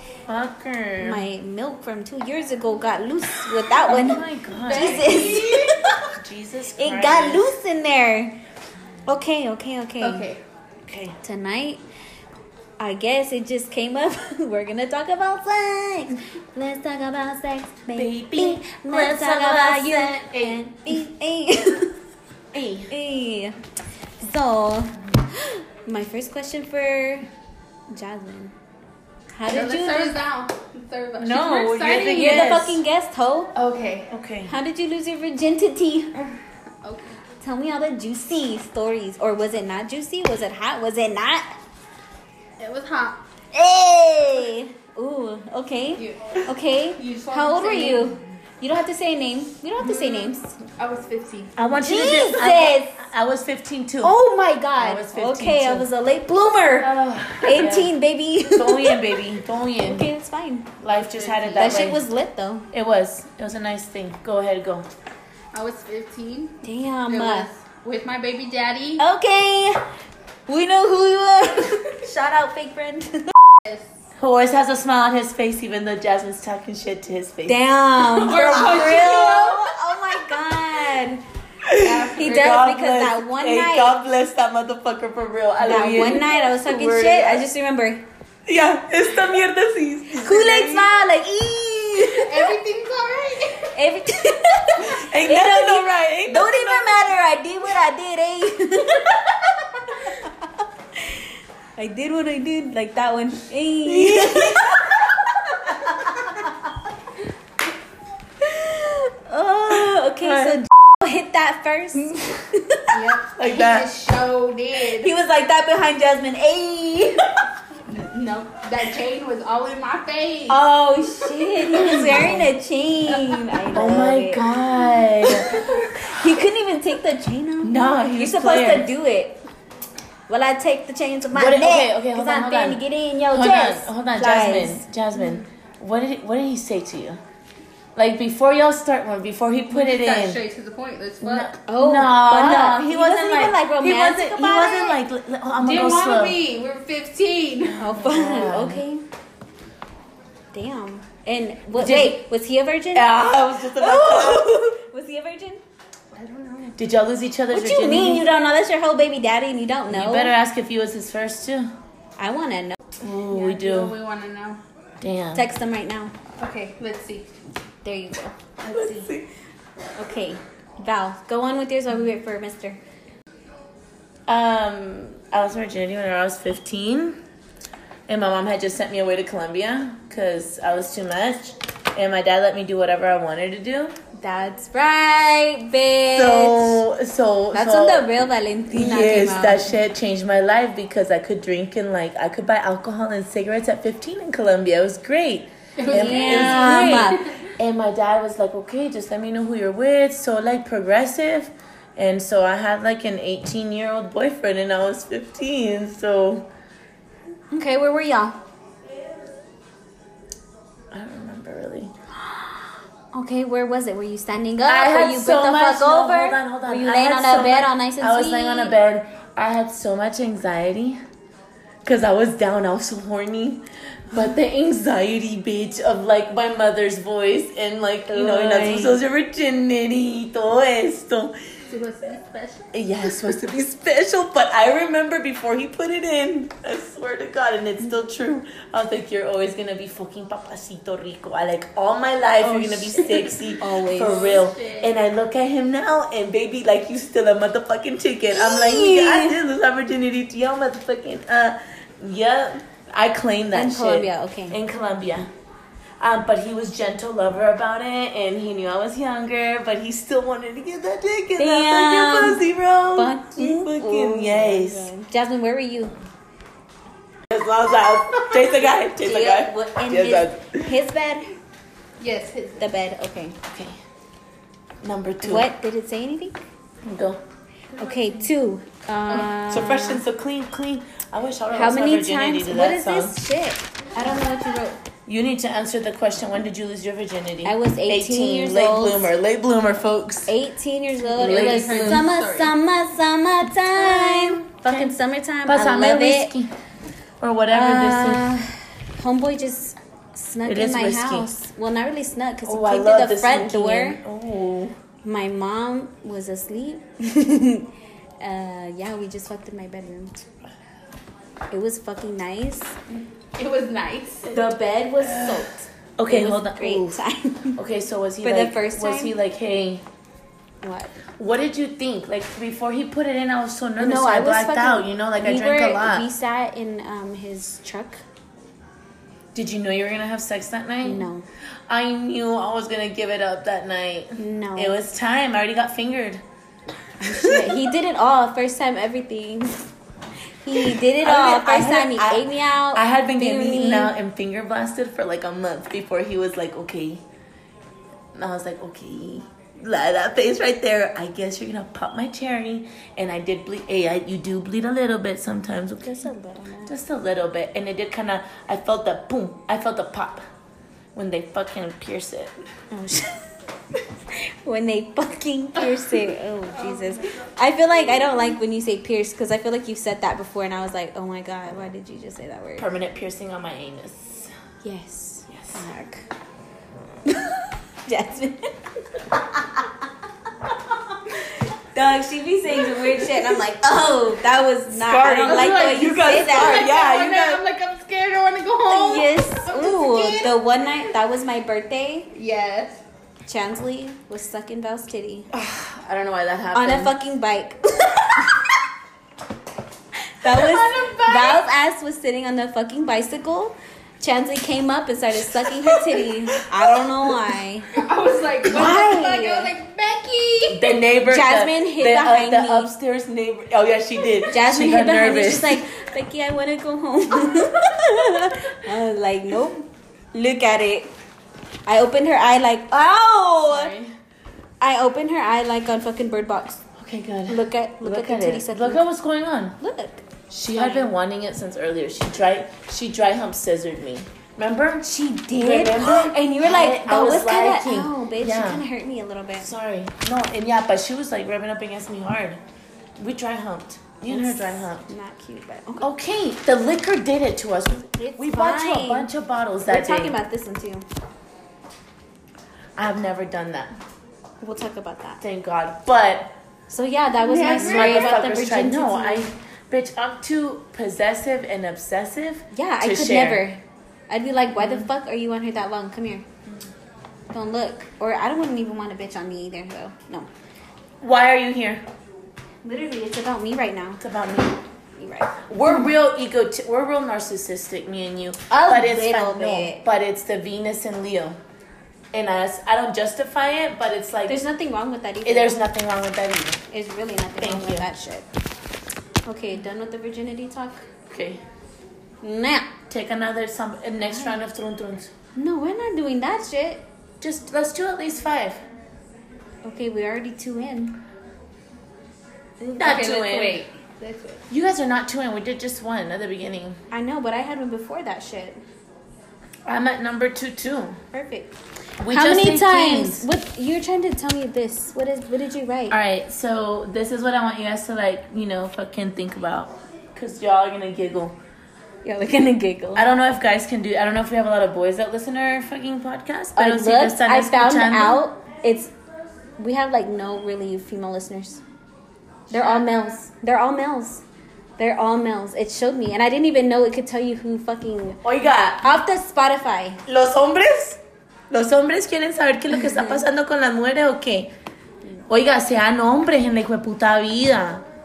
Fucker. My milk from two years ago got loose with that one. Oh my god. Jesus. Jesus Christ. it got loose in there. Okay, okay, okay. Okay. Okay. tonight i guess it just came up we're gonna talk about sex let's talk about sex baby, Baby, let's talk about you and Hey. Hey. so my first question for jasmine how So did let's you start us lose- down. Let's start us out. No, We're you're starting the it. you're Yes. the fucking guest ho Okay. Okay. how did you lose your virginity Okay. tell me all the juicy stories or was it not juicy was it hot was it not It was hot. Hey! Ooh, okay. You. Okay. You just want How to old say were name. Mm-hmm. you? You don't have to say a name. You don't have to say names. I was 15. I want you to do Jesus! I, I was 15 too. Oh my god. I was 15 okay, I too. was a late bloomer. Oh, 18, baby. Go in, baby. Go in. okay, that's fine. Life just had it that, That, way. shit was lit though. It was. It was a nice thing. Go ahead, go. I was 15. Damn. it was with my baby daddy. Oh. Okay. We know who you are. Shout out, fake friend. Yes. Who always has a smile on his face, even though Jasmine's talking shit to his face. Damn. For We're watching real? you. Oh my god. He After- does God because bless- that one hey, night- God bless that motherfucker for real. I love That you. one night I was talking Word. shit. I just remember. Yeah, esta mierda sí. Kool-Aid smile, like, eee. Everything's alright. Every- Ain't It nothing don't all right. Ain't Don't even matter. I did what I did, eh? I did what I did, like that one. Eh. oh, okay. So hit that first. yep. Like he that. Just showed it. he was like that behind Jasmine. eh? Hey. No, that chain was all in my face. Oh shit! He was wearing a chain. I Oh love my it. god. He couldn't even take the chain off. No, he you're was supposed clear. to do it. Well, I take the chain to my What- neck okay, okay, hold on, I'm hold trying on. to get in your Hold chest. on, hold on, Lies. Jasmine. Jasmine, what did he, what did he say to you? Like before y'all start one, before he put it Got in. straight to the point. Let's No, fuck. Oh, no, fuck. no, he, He wasn't, wasn't like, even, like, he romantic wasn't. about he wasn't it? like. l- l- I'm gonna Didn't go want slow. to be. We were 15. How fun. Yeah. Okay. Damn. And what, Did- wait, was he a virgin? Yeah, I was just about Oh. was he a virgin? I don't know. to. Did y'all lose each other's What you virginity? mean you don't know? That's your whole baby daddy, and you don't know. You better ask if he was his first too. I want to know. Ooh, we Well, do. we want to know. Damn. Text him right now. Okay, let's see. There you go. Let's see. Okay, Val, go on with yours while we wait for Mister. Um, I was in virginity when I was 15, and my mom had just sent me away to Colombia because I was too much, and my dad let me do whatever I wanted to do. That's right, bitch. So, so That's so, when the real Valentina Yes, came out. that shit changed my life because I could drink and like I could buy alcohol and cigarettes at 15 in Colombia. It was great. And- it was Damn. great. And my dad was like, "Okay, just let me know who you're with." So like progressive, and so I had like an 18 year old boyfriend, and I was 15. So okay, where were y'all? I don't remember really. Okay, where was it? Were you standing up? I Were had Ah, you put so the much. fuck no, over? hold on, hold on. Were you I laying had on a so bed much- all nice and I was sweet? laying on a bed. I had so much anxiety because I was down. I was so horny. But the anxiety, bitch, of like my mother's voice and like, you know, you're not Ay. supposed to lose your virginity, todo esto. It was special. Yeah, it's supposed to be special, but I remember before he put it in, I swear to God, and it's still true. I was like, You're always gonna be fucking papacito rico. I like all my life, Oh, you're gonna be shit. sexy. Always. For real. Shit. And I look at him now, and baby, like, you still a motherfucking chicken. I'm like, Nigga, I did lose my virginity to y'all motherfucking, uh, yep. I claim that In shit. Colombia, okay. In Colombia. Um, but he was gentle lover about it, and he knew I was younger, but he still wanted to get that dick in that Damn. fucking pussy, bro. Fuck you. Fucking Oh, yes. Jasmine, where were you? As long as I chase the guy, chase the Yeah, guy. well, in Yes, his, his bed? Yes, his The bed, okay. Okay. Number two. What? Did it say anything? Go. Okay, two. Uh, So fresh and so clean, clean. I wish I would How have my many virginity times? to What that is song. this shit? I don't know what you wrote. You need to answer the question. When did you lose your virginity? I was 18 years late old. bloomer, late bloomer, folks. 18 years old. It Lady was Hurley. summer, Sorry. summer, summertime. Fucking summertime. I love it. or whatever this is. Uh, homeboy just snuck It in is my whiskey. house. Well, not really snuck because Oh, he I came love through the this front sneaking door. in. Oh, My mom was asleep. uh, yeah, we just fucked in my bedroom. It was fucking nice. It was nice. The bed was soaked. Okay, It was hold on. Great Ooh. time. Okay, so was he For the like, first was time? he like, hey, what? what did you think? Like before he put it in, I was so nervous. No, so I I, was blacked fucking- out. You know, like I we drank were, a lot. We sat in um, his truck. Did you know you were gonna have sex that night? No, I knew I was gonna give it up that night. no. It was time. I already got fingered. Yeah, he did it all. First time, everything. He did it I all. mean, I First had- time, he I- ate me out. I had been getting fingered eaten me. out and finger blasted for like a month before he was like, okay. And I was like, okay. Like that face right there. I guess you're gonna pop my cherry. And I did bleed. Hey, I, you do bleed a little bit sometimes. Okay. Just a little bit. Just a little bit. And it did kind of, I felt the boom. I felt the pop when they fucking pierce it. Oh, shit. when they fucking pierce it. Oh, Jesus. I feel like I don't like when you say pierce because I feel like you've said that before and I was like, oh my God, why did you just say that word? Permanent piercing on my anus. Yes. Yes. Fuck. Jasmine. Dog, she be saying some weird shit and I'm like, oh, that was not. I Scarred. don't like Like, the way you, you got say that. scarred. yeah, I'm you like, got- "Oh, I'm like, I'm scared. I want to go home. Yes. Oh, I'm Ooh, just a the one night that was my birthday. kid. Yes. Chansley was sucking Val's titty I don't know why that on happened. a fucking bike. that was On a bike. Val's ass was sitting on the fucking bicycle. Chansley came up and started sucking her titty. I don't know why. I was like, what Why? the fuck? I was like, Becky. the neighbor, Jasmine the, hid the, behind the me. upstairs neighbor. Oh yeah, she did. Jasmine she hit got behind me. nervous. She's like, Becky, I want to go home. I was like, nope. Look at it. I opened her eye like, oh! Sorry. I opened her eye like on fucking Bird Box. Okay, good. Look at look, at, the titty it. sucking. Look at what's going on. Look. She had been wanting it since earlier. She dry she dry hump scissored me. Remember? She did? And you were like, that was, kind of, oh, bitch, Yeah. she kind of hurt me a little bit. Sorry. No, and yeah, but she was like rubbing up against me hard. We dry humped. You and her dry Oh, humped. Not cute, but okay. Okay, the liquor did it to us. It's we bought you fine. a bunch of bottles We're that talking day. about this one too. I've never done that. We'll talk about that. Thank God. But So yeah, that was my Never. story about the motherfuckers virginity. tried- No, I, bitch, I'm too possessive and obsessive. yeah, I to could share. Mm-hmm. never. I'd be like, why the fuck are you on her that long? Come here. Don't look. Or I don't even want a bitch on me either, though. No. Why are you here? Literally, it's about me right now. It's about me. You're right. We're real ego. We're real narcissistic, me and you. but it's little fun- no, bit. but it's the Venus and Leo in us. I don't justify it, but it's like There's there's, nothing wrong with that either. there's nothing wrong with that either. There's really nothing Thank wrong you. with that shit. Okay, done with the virginity talk? Okay, Nah. take another some uh, next round of thrun thruns. No, we're not doing that shit. Just let's do at least five. Okay, we're already two in. Not okay, two let's in. wait. Let's wait. You guys are not two in. We did just one at the beginning. I know, but I had one before that shit. I'm at number two two. Perfect. We How just many did times? things. What you're trying to tell me this? What is? What did you write? All right, so this is what I want you guys to like, you know, fucking think about, cause y'all are gonna giggle. You're looking to giggle. I don't know if guys can do. I don't know if we have a lot of boys that listen to our fucking podcast. I Pero si looked. están I found escuchando- out it's. We have like no really female listeners. They're all males. They're all males. They're all males. It showed me, and I didn't even know it could tell you who fucking Oiga, off the Spotify. los hombres, los hombres quieren saber qué es lo que está pasando con las mujeres o qué. Oiga, sean hombres en la puta vida.